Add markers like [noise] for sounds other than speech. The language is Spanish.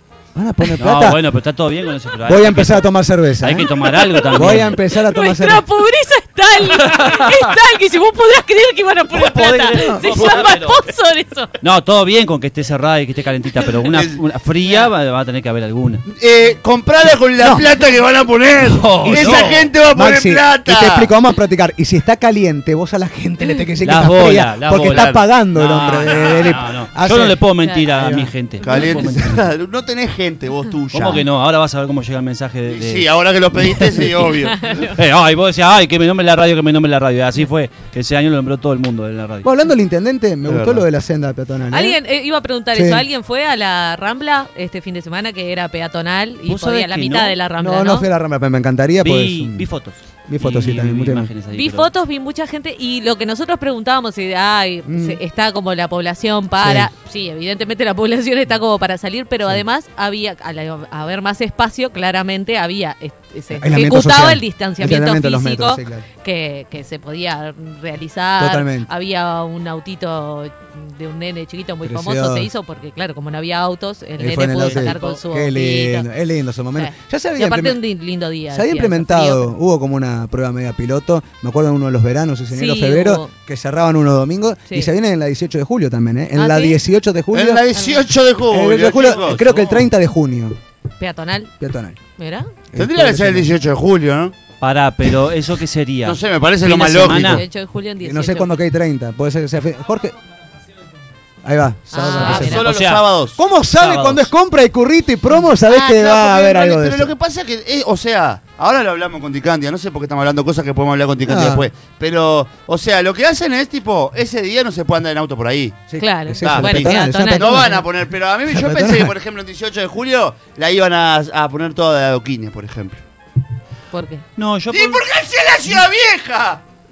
¿Van a poner No, plata? bueno, pero está todo bien con eso. pero hay Voy que- a empezar a tomar cerveza. Hay ¿eh? que tomar algo también. Voy a empezar a tomar Nuestra cerveza. pobreza es tal, es tal que si vos podrás creer que iban a poner Vos podés plata. creer, Se vos llama podés creer. sponsor eso. No, todo bien con que esté cerrada y que esté calentita, pero una, [laughs] Es- una fría va, va a tener que haber alguna. Eh, comprala con la No. plata que van a poner. No, Esa no. gente va a poner Maxi, plata. y te explico, vamos a practicar. Y si está caliente, vos a la gente le tenés que decir que Las está bolas, fría, las porque bolas. está pagando el No, hombre. no, de- de- no, no. hace- Yo no le puedo mentir a Ahí va. mi gente. No le puedo Caliente. mentir. [laughs] No tenés gente vos tuya. ¿Cómo que no? Ahora vas a ver cómo llega el mensaje de. Y de- Sí, ahora que lo [laughs] pediste, sí, obvio. Eh, ay, vos decías, ay, que me nombre la radio, que me nombre la radio. Y así fue. Ese año lo nombró todo el mundo en la radio. Bueno, hablando del intendente, me Es gustó verdad. lo de la senda peatonal. ¿eh? Alguien eh, iba a preguntar Sí. eso. ¿Alguien fue a la Rambla este fin de semana que era peatonal y ¿Vos sabés podía la que mitad no? de la Rambla? no, no, fui a la rama, pero me encantaría. pues, vi, un- vi fotos. vi fotos, sí, Y- también, vi muy bien. imágenes ahí, Vi pero- fotos, vi mucha gente y lo que nosotros preguntábamos, y, ay, Mm. se- está como la población para, sí. evidentemente la población está como para salir, pero además había, al haber más espacio, claramente había, es- se aislamiento ejecutaba social. el distanciamiento Aislamiento de los físico metros, sí, claro. que, que se podía realizar. Totalmente. Había un autito de un nene chiquito muy Precioso. famoso, se hizo porque, claro, como no había autos, el Él nene fue en el pudo auto y- sacar con su Qué lindo, autito. es lindo esos momentos. Sí. Ya se Y había, aparte implemen- un din- lindo día. se había decía, hacía implementado, frío. hubo como una prueba media piloto, me acuerdo en uno de los veranos, ese enero Sí, febrero, hubo. que cerraban unos domingos, Sí. y se viene en la 18 de julio también, ¿eh? En Ah, la ¿sí? 18 de julio. En la 18 de julio. el- el julio, chicos. creo que Oh. el 30 de junio, Peatonal, peatonal. ¿verdad? Tendría que ser el 18 de julio, ¿no? Pará, pero ¿eso qué sería? No sé, me parece Fin lo de más semana. lógico. 18 de julio en Eh, 18. No sé cuándo cae 30, puede ser que sea... fe- Jorge... Ahí va. sábado, Ah, presente. mira. Solo O sea, los sábados. ¿Cómo sabe Sábados. cuando es compra y currito y promo? Sabés Ah, que claro, va a porque haber no le- algo de Pero eso? lo que pasa es que, eh, o sea, ahora lo hablamos con Ticandia, no sé por qué estamos hablando cosas que podemos hablar con Ticandia Ah. después. Pero, o sea, lo que hacen es tipo, ese día no se puede andar en auto por ahí. Sí, Claro. es eso, Ah, es bueno, peatonal, y es una peatonal. No peatonal. van a poner, pero a mí [laughs] yo Pero pensé no. que, por ejemplo, el 18 de julio la iban a, a poner toda de adoquines, por ejemplo. ¿Por qué? No, yo. ¿Y por qué si es la ciudad vieja?